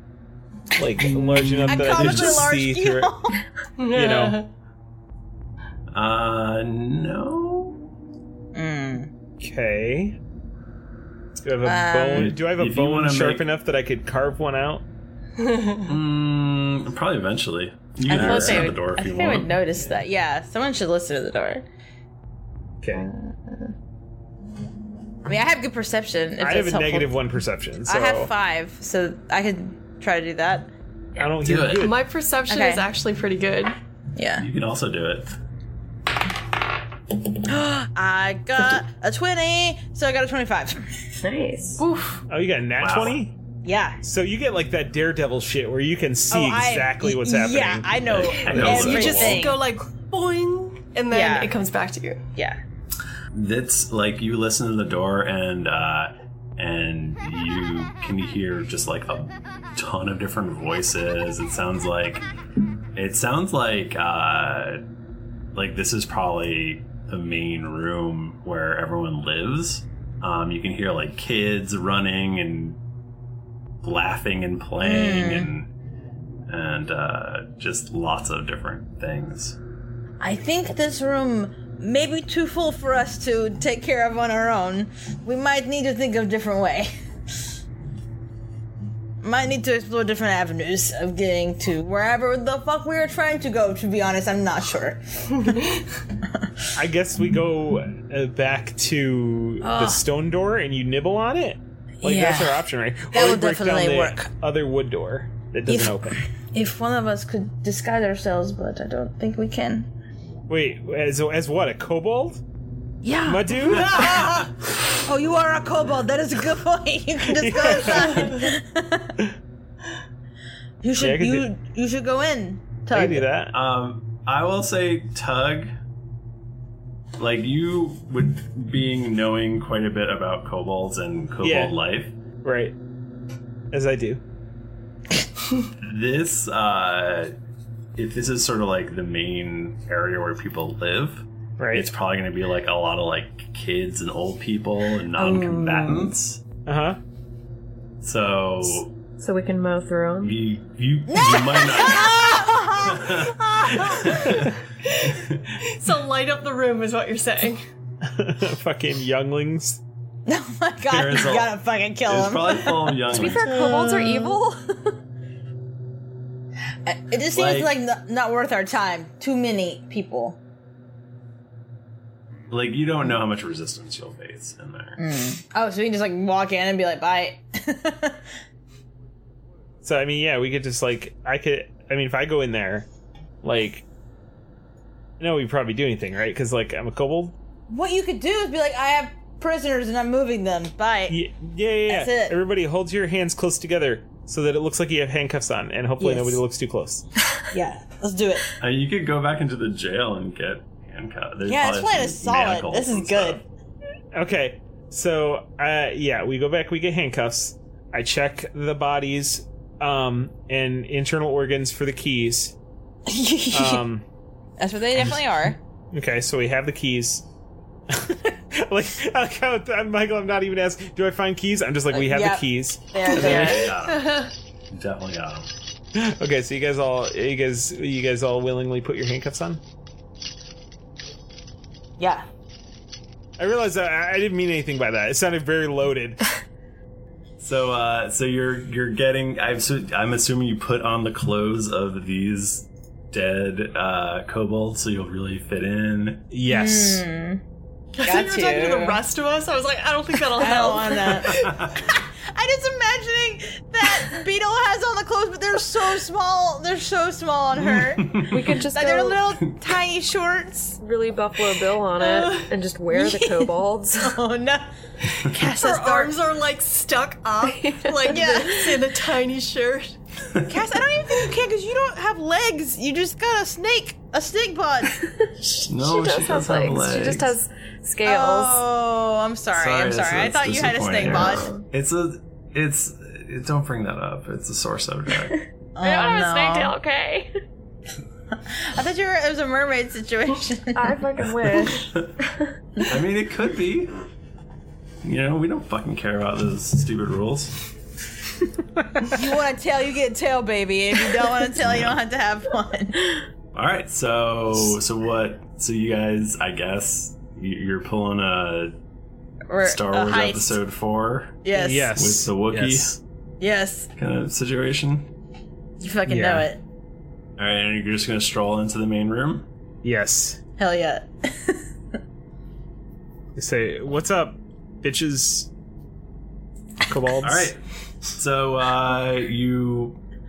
Like large enough that I can Accommodate a just large see through it. You know. Uh, no. Okay. Do I have a Um, bone? Do I have a If you bone wanna sharp make- enough that I could carve one out? Mm, probably eventually. You can thought listen they to the would- door I if you think I would want. notice that. Yeah, someone should listen to the door. Okay. I mean, I have good perception. If I have that's a helpful. negative one perception. So I have five, so I could try to do that. I don't Do hear it. good. My perception Okay. is actually pretty good. Yeah. You can also do it. I got a twenty, so I got a twenty-five. Nice. Oof. Oh, you got a nat Wow. twenty. Yeah. So you get like that daredevil shit where you can see Oh, I- exactly what's yeah, happening. I know everything. You just go like boing, and then Yeah. it comes back to you. Yeah. That's like you listen to the door and uh and you can hear just like a ton of different voices. It sounds like it sounds like uh like this is probably the main room where everyone lives. Um you can hear like kids running and laughing and playing and and uh just lots of different things. I think this room may be too full for us to take care of on our own. We might need to think of a different way. might need to explore different avenues of getting to wherever the fuck we are trying to go. To be honest, I'm not sure. I guess we go uh, back to Ah. the stone door and you nibble on it. Like that's Yeah. our option, right? That we would break down definitely the work. Other wood door that doesn't If- open. If one of us could disguise ourselves, but I don't think we can. Wait, as as what? A kobold? Yeah. My dude. oh, you are a kobold. That is a good point. You can just go inside. you Yeah, I should could you do- you should go in. Tug. that. Um, I will say Tug. Like you would being knowing quite a bit about kobolds and kobold Yeah. life. Right. As I do. This uh if this is sort of like the main area where people live, Right. It's probably going to be like a lot of like kids and old people and non-combatants. Uh huh. So So we can mow through them. you Oh. you, you might not. so light up the room is what you're saying. Fucking younglings. Oh My God, There's you a- gotta fucking kill it's him. probably full of young To be fair, kobolds are evil. Mm. It just seems like, Like- not, not worth our time. Too many people. Like you don't know how much resistance you'll face in there. Oh, so we can just like walk in and be like, bye. So I mean, yeah, we could just like I could. I mean, if I go in there, like, no, we probably do anything, right? Because like I'm a kobold. What you could do is be like, I have prisoners and I'm moving them. Bye. Yeah, yeah, yeah. Eh, That's it. Everybody, hold your hands close together so that it looks like you have handcuffs on, and hopefully Yes. nobody looks too close. Yeah, let's do it. Uh, you could go back into the jail and get handcuffed. There's yeah, this probably plan is some solid. manacles This is and good. Okay, so uh, yeah, we go back. We get handcuffs. I check the bodies um, and internal organs for the keys. Um, That's what they definitely are. okay, so we have the keys. like, I like how I'm, Michael, I'm not even asked. Do I find keys? I'm just like, we have Yep. the keys. There And they then- are. Definitely got him. okay, so you guys all, you guys, you guys all willingly put your handcuffs on. Yeah. I realized that I I didn't mean anything by that. It sounded very loaded. So, uh, so you're you're getting. I'm, su- I'm assuming you put on the clothes of these dead uh, kobolds, so you'll really fit in. Hmm. Yes. Hmm. I thought you were talking to the rest of us. I was like, I don't think that'll I don't help. want I'm just imagining that Beetle has all the clothes, but they're so small. They're so small on her. We could just like they're go- little tiny shorts. Really Buffalo Bill on Uh, it and just wear the kobolds. Oh no. Her arms are like stuck up, like Yeah. this in a tiny shirt. Cass, I don't even think you can because you don't have legs. You just got a snake, a snake bud. No, she does, have, legs. She just has scales. Oh, I'm sorry. I'm that's- sorry. I that's thought you had a snake disappointing. bud. It's a. It's. It, don't bring that up. It's a sore subject. I don't have a snake Oh, no. tail, okay? I thought you were. It was a mermaid situation. I fucking wish. I mean, it could be. You know, we don't fucking care about those stupid rules. you want a tail, you get a tail, baby. If you don't want a tail, you don't have to have one. All right, so so what? So you guys, I guess you- you're pulling a Or Star a Wars heist. Episode Four. Yes. Yes. with the Wookiee Yes. Yes, kind of situation. you fucking Yeah. know it. All right, and you're just gonna stroll into the main room. Yes. Hell yeah. They say, "What's up, bitches?" Kobolds. All right. So uh, you